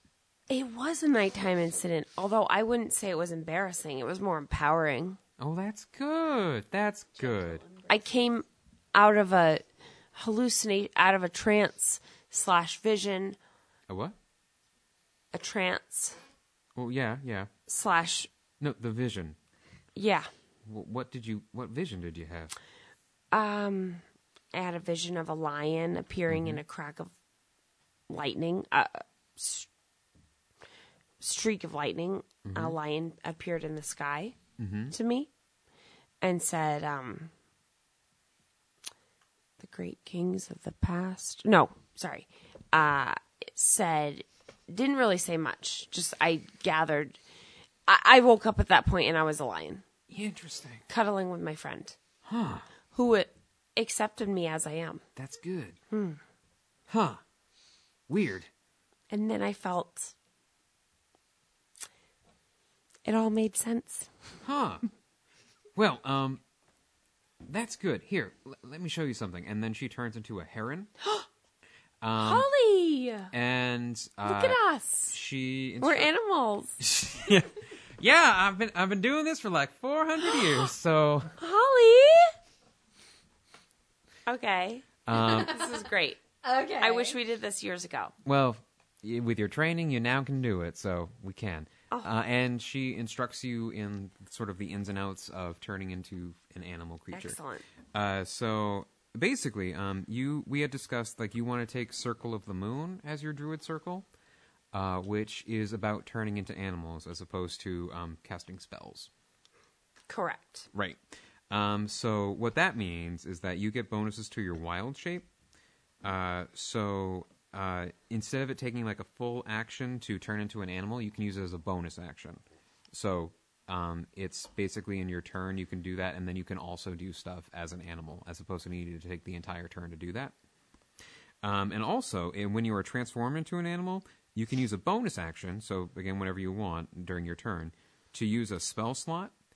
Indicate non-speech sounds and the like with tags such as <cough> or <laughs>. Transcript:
It was a nighttime incident, although I wouldn't say it was embarrassing. It was more empowering. Oh, that's good. That's good. I came out of a hallucinate out of a trance slash vision, A what? a trance Well, yeah, yeah. slash No, the vision. yeah. Wh- What did you? What vision did you have? Um, I had a vision of a lion appearing in a crack of lightning, a s- streak of lightning. A lion appeared in the sky to me and said, um, The great kings of the past. No, sorry. Uh, it said, didn't really say much. Just I gathered. I, I woke up at that point and I was a lion Interesting. cuddling with my friend Huh. who accepted me as I am. That's good. Hmm. Huh. Weird. And then I felt it all made sense. Huh. well, um, that's good. Here, l- let me show you something. And then she turns into a heron. um, Holly, and uh, look at us. She. We're instru- <laughs> animals. yeah, I've been I've been doing this for like 400 years. So, <laughs> Holly. Okay. um, <laughs> This is great. Okay. I wish we did this years ago. well, y- with your training, you now can do it. So we can. Oh. Uh, and she instructs you in sort of the ins and outs of turning into an animal creature. Excellent. Uh, so basically, um, you we had discussed like you want to take Circle of the Moon as your druid circle, uh, which is about turning into animals as opposed to um, casting spells. Correct. Right. Um, so what that means is that you get bonuses to your wild shape. Uh, so uh, instead of it taking like a full action to turn into an animal, you can use it as a bonus action. So um, it's basically in your turn you can do that, and then you can also do stuff as an animal, as opposed to needing to take the entire turn to do that. Um, and also, and when you are transformed into an animal, you can use a bonus action. So again, whenever you want during your turn, to use a spell slot